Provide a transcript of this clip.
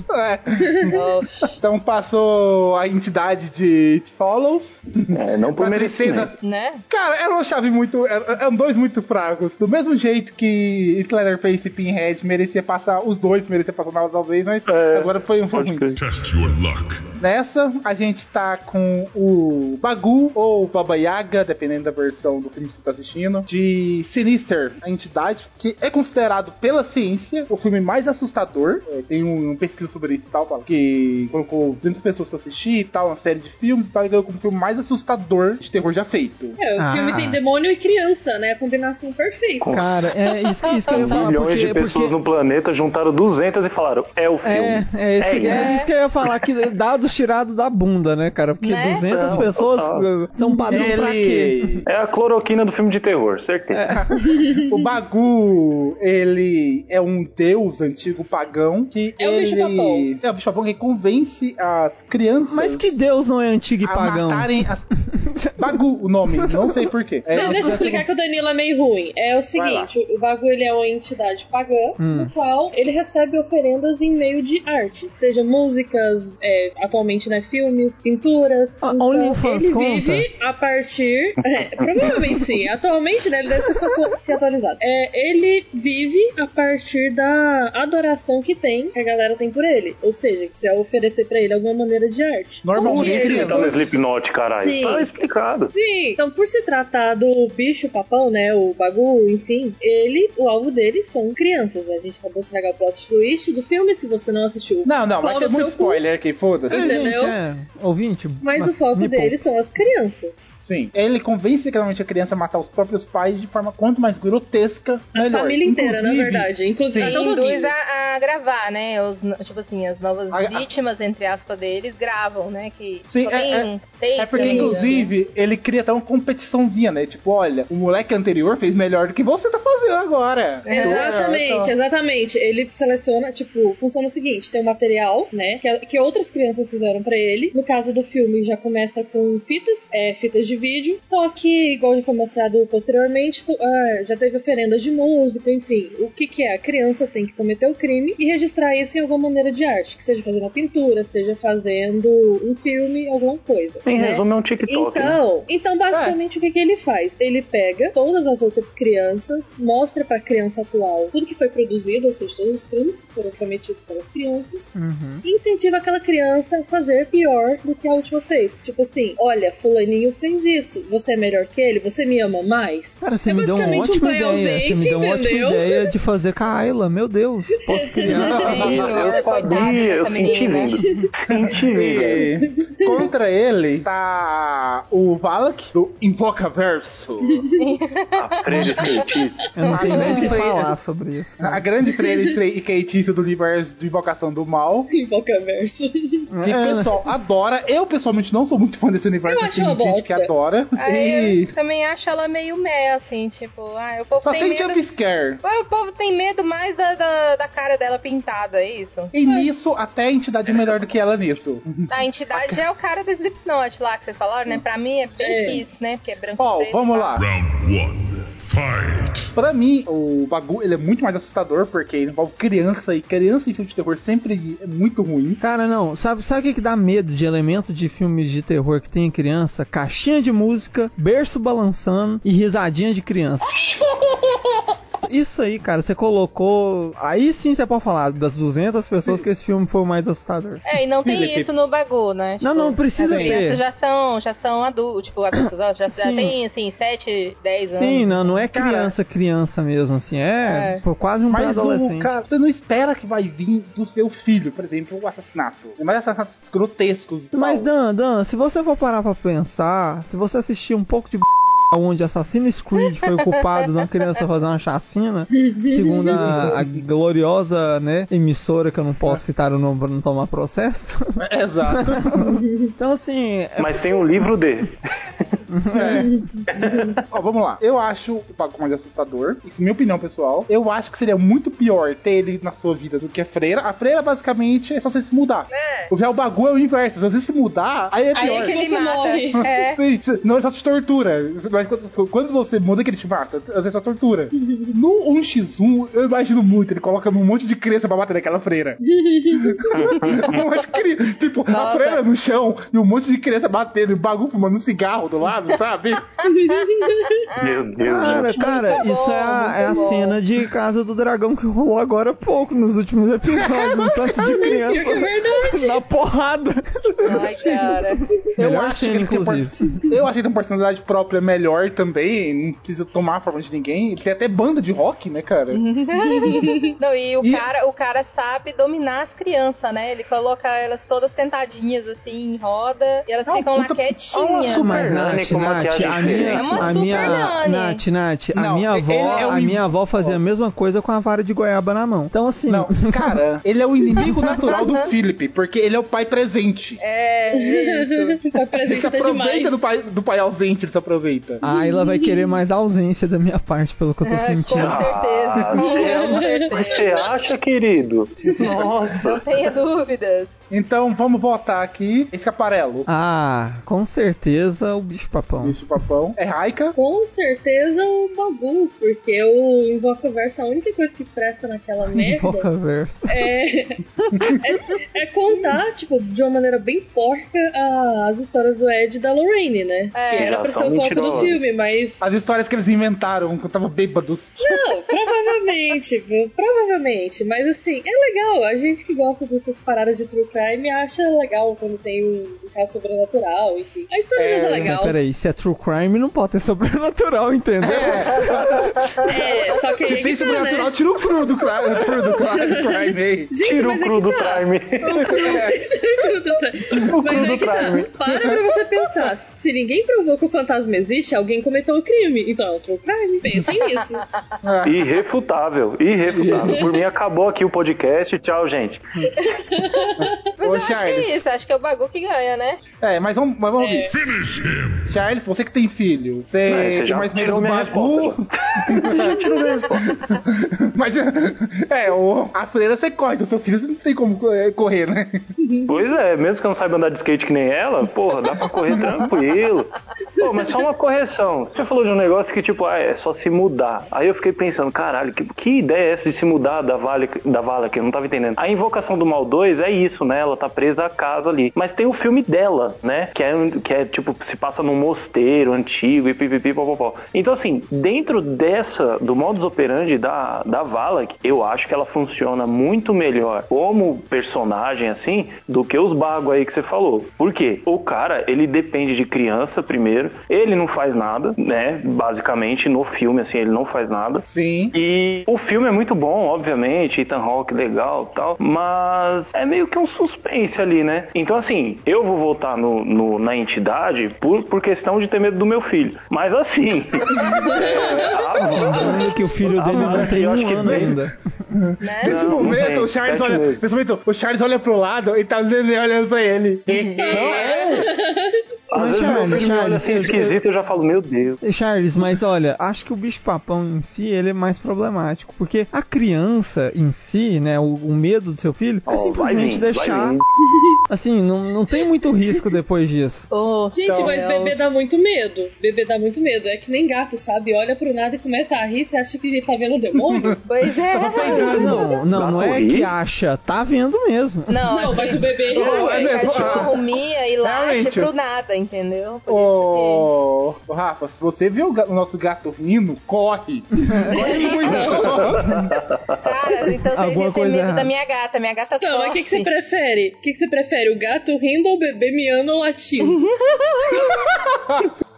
É. Então passou a entidade de It Follows. É, não por Uma merecimento. Né? Cara, era uma chave muito. era- Eram dois muito fracos. Do mesmo jeito que Hitler Face e Pinhead merecia passar, os dois mereciam passar na outra vez, mas agora foi um ruim. Test your luck. Nessa, a gente tá com o Bagu, ou Baba Yaga, dependendo da versão do filme que você tá assistindo, de Sinister, a entidade, que é considerado pela ciência o filme mais assustador. É, tem um, um pesquisa sobre isso e tal, fala que colocou 200 pessoas pra assistir e tal, uma série de filmes e tal, e ganhou como o filme mais assustador de terror já feito. É, o filme tem demônio e criança, né? A combinação perfeita. Cara, é isso, isso que eu ia falar. Milhões porque, é de pessoas porque- no planeta juntaram 200 e falaram: é o filme. É, é, esse, É é isso que eu ia falar, que dados tirados da bunda, né, cara? Porque Né? 200 Não, pessoas total. uh, são padrão pra quê? É a cloroquina do filme de terror, certeza. É. O Bagu, ele é um deus antigo pagão que É o ele bicho-papão. é o bicho papão que convence as crianças Mas que Deus não é antigo e a pagão? matarem as... Bagu, o nome, não sei porquê. É, Não, deixa eu explicar que o Danilo é meio ruim. É o seguinte, o Bagu ele é uma entidade pagã, Hum. no qual ele recebe oferendas em meio de arte, seja músicas, é, atualmente né, filmes, pinturas. Então, A- OnlyFans ele conta? vive a partir, é, provavelmente sim. Atualmente, né, ele deve ter se atu- se atualizado. É, ele vive a partir da adoração que tem, que a galera tem por ele. Ou seja, que você oferecer pra ele alguma maneira de arte. Só Por Normalmente que isso ele que tá no Slipknot, caralho. Sim. Tá explicado. Sim. Então, por se tratar do bicho papão, né? O Bagu, enfim, ele, o alvo dele são crianças. A gente acabou de estragar o plot twist do filme, se você não assistiu. Não, não, mas Pau tem no seu muito spoiler aqui, É, foda-se. Entendeu? Gente, é, ouvinte. Mas o foco me poupe. dele são as crianças. Sim. Ele convence claramente a criança a matar os próprios pais de forma quanto mais grotesca, A melhor. família inteira, na Inclusive, verdade. Inclusive, sim. até o Induz doguinho. a, a gravar, né? Os, no- tipo assim, as novas A- a- vítimas, entre aspas, deles gravam, né? Que Sim, só é- tem seis, É se eu porque, não me engano. inclusive, ele cria até uma competiçãozinha, né? Tipo, olha, o moleque anterior fez melhor do que você tá fazendo agora. É, Exatamente, exatamente. Ele seleciona, tipo, funciona o seguinte: tem um material, né, que, que outras crianças fizeram pra ele. No caso do filme, já começa com fitas, é, fitas de vídeo. Só que, igual já foi mostrado posteriormente, tipo, ah, já teve oferendas de música, enfim. O que que é? A criança tem que cometer o crime e registrar isso em alguma maneira de arte, que seja fazendo uma pintura, seja fazendo um filme, alguma coisa. Em né? resumo, é um TikTok. né? Então, então É. basicamente o que, que ele faz? Ele pega todas as outras crianças, mostra pra criança atual tudo que foi produzido, ou seja, todos os crimes que foram cometidos pelas crianças, Uhum. e incentiva aquela criança a fazer pior do que a última fez. Tipo assim, olha, fulaninho fez isso, você é melhor que ele, você me ama mais. Cara, você É me deu uma basicamente um ótima pai ideia. ausente, você me deu uma entendeu? ótima ideia de fazer com a Ayla. Meu Deus, posso criar. Eu Senhor, coitada sabia, eu Então, dessa senti menina. vindo. Senti vindo. E contra ele tá o Valak do Invoca Verso. A freira skatista. Eu não sei nem o que Foi- falar sobre isso. cara. A grande freira estre- e skatista do universo de Invocação do Mal. Em qualquer verso. Que É, o né? pessoal adora. Eu, pessoalmente, não sou muito fã desse universo. Eu mas acho uma tem gente bosta. que adora. Aí E eu também acho ela meio meh, assim, tipo, ah, o povo só tem, tem medo. jumpscare. Ué, O povo tem medo mais da, da, da cara dela pintada, é isso? E nisso, até a entidade é melhor do que ela nisso. A entidade é o cara do Slipknot lá que vocês falaram, né? Pra mim é PX, né? Porque é branco e Ó, preto. vamos lá. Round one. Fight. Pra mim, o Bagu, ele é muito mais assustador, porque ele envolve criança, e criança em filme de terror sempre é muito ruim. Cara, não, sabe, sabe o que, que dá medo de elemento de filmes de terror que tem em criança? Caixinha de música, berço balançando e risadinha de criança. Isso aí, cara, você colocou. Aí sim você pode falar das 200 pessoas que esse filme foi o mais assustador. É, e não tem Felipe. isso no Bagu, né? Não, não, precisa As crianças ter. já são, já são adultos, tipo, adultos, ó, já, já Sim. tem, assim, 7, 10 anos. Sim, não, não é criança, criança mesmo, assim. É, É. pô, quase um Mas o pré-adolescente. cara, você não espera que vai vir do seu filho, por exemplo, o assassinato. Mas assassinatos grotescos. e Mas, tal. Dan, Dan, se você for parar pra pensar, se você assistir um pouco de b... onde Assassin's Creed foi o culpado de uma criança fazer uma chacina, segundo a, a gloriosa, né, emissora que eu não posso citar o nome pra não tomar processo. Exato. então, assim... Mas tem um livro de. É. Ó, vamos lá. Eu acho o Paco mais assustador. Isso é minha opinião, pessoal. Eu acho que seria muito pior ter ele na sua vida do que a freira. A freira, basicamente, é só você se mudar. O real Bagu é o inverso. Se você se mudar, aí é Aí pior. é que ele Você mata. morre. É. Sim, não, ele só te tortura. Mas quando, quando você muda, que ele te mata. Você só tortura. No 1x1, eu imagino muito. Ele coloca um monte de criança pra bater naquela freira. um monte de criança. Tipo, a Nossa. freira no chão e um monte de criança batendo. E o Bagu fumando um cigarro do lado, sabe? Meu Deus. Cara, cara, Muito isso é a, bom, é a muito bom. cena de Casa do Dragão que rolou agora há pouco, nos últimos episódios. Um tanto de criança É na porrada. Ai, cara. Melhor eu acho cena, que ele tem por- Eu acho que ele tem uma personalidade própria melhor também. Não precisa tomar a forma de ninguém. Ele tem até banda de rock, né, cara? Não, e o, E- Cara, o cara sabe dominar as crianças, né? Ele coloca elas todas sentadinhas assim em roda e elas É um ficam lá puta- quietinhas. Nossa, Mas, Super Nath, Nani com Nath, maquiagem a minha, É uma a Super minha, Nani. Nath, Nath, a Não, minha ele avó, é um a im- minha avó fazia a mesma coisa com a vara de goiaba na mão. Então assim, Não, cara, ele é o inimigo natural do Philip, porque ele é o pai presente. É, isso. Tá Ele se aproveita do pai, do pai ausente, ele se aproveita. a Ayla vai querer mais ausência da minha parte, pelo É, que eu tô sentindo. certeza. você- Com certeza. Mas você acha, querido? Nossa. Não tenha dúvidas. Então vamos votar aqui. Escaparelo. Ah, com certeza o bicho papão. Bicho papão. É Raika? Com certeza o Babu, porque o Invocaverse, a única coisa que presta naquela merda Invocaverse. é, é, é contar, tipo, de uma maneira bem porca a- as histórias do Ed e da Lorraine, né? É. que era Já pra ser são o foco do mentirosas. filme, mas As histórias que eles inventaram quando estavam bêbados. Não, provavelmente, viu? Provavelmente. Mas assim, é legal. A gente que gosta dessas paradas de true crime acha legal quando tem um caso sobrenatural, enfim. A história deles é legal. Mas peraí, se é true crime, não pode ter sobrenatural, entendeu? É, só que. aí Se que tem tá, sobrenatural, né? tira o cru do crime. Cru do crime, crime aí. Gente, Tira o mas é cru que do tá. Prime. O Mas cru é do que tá. crime. Para pra você pensar. Se ninguém provou que o fantasma existe, alguém cometeu o crime. Então é um true crime. Pensem nisso. Irrefutável, irrefutável. Por mim, acabou aqui o podcast. Tchau, gente. Mas Ô, eu acho que Charles. é isso, acho que é o Bagu que ganha, né? É, mas vamos, mas vamos ver. Finish him. Charles, você que tem filho, você É, você tem já mais medo tirou do minha Bagu. Mas é, o, a freira você corre, do seu filho você não tem como é, correr, né? Pois é, mesmo que eu não saiba andar de skate que nem ela, porra, dá pra correr tranquilo. Pô, mas só uma correção. Você falou de um negócio que, tipo, ah, é só se mudar. Aí eu fiquei pensando, caralho, que, que ideia é essa de se mudar da vala, da vala que eu não tava entendendo. A Invocação do Mal 2 é isso, né? Ela tá presa à casa ali. Mas tem o filme dela, né? Que é, um- que é tipo, se passa num mosteiro antigo e pipipi, popopó. Então, assim, dentro dessa, do modus operandi da, da Valak, eu acho que ela funciona muito melhor como personagem, assim, do que os bagos aí que você falou. Por quê? O cara, ele depende de criança primeiro, ele não faz nada, né? Basicamente, no filme, assim, ele não faz nada. Sim. E o filme é muito bom, obviamente, Ethan Hawke legal e tal, mas é meio que um suspense ali, né? Então, assim, eu vou voltar no, no- na entidade por, por questão de ter medo do meu filho. Mas assim, é, a Vala- Lembrando que o filho dele Ah, não tem eu acho um que ano bem- ainda. né? Nesse Não, não momento, tem, o Charles sete olha. meses. Nesse momento, o Charles olha pro lado e tá o Zezé olhando pra ele. Então, é. às Mas, Charles, vezes meu filho me olha Charles, assim eu- esquisito, eu já falo, meu Deus. E, Charles, mas olha, acho que o bicho papão em si ele é mais problemático, porque a criança em si, né, o, o medo do seu filho é Ó, simplesmente Oh, vai vir, deixar, vai vir. assim, não, não tem muito risco depois disso. Oh, Gente, mas Deus. bebê dá muito medo. Bebê dá muito medo. É que nem gato, sabe? Olha pro nada e começa a rir, você acha que ele tá vendo o demônio? Pois é. Ah, não, não, não é que acha, tá vendo mesmo. Não, é mas que- o bebê Não, é é que mesmo. a cachorro mia e late Realmente. pro nada, entendeu? Por É, Ô, ô, Rafa, se você vê o, ga- o nosso gato rindo, corre! corre muito! Caras, então vocês Alguma iam ter coisa medo da errada. minha gata. Minha gata Não, Então, mas o que, que você tosse. prefere? O que, que você prefere? O gato rindo ou o bebê miando ou latindo?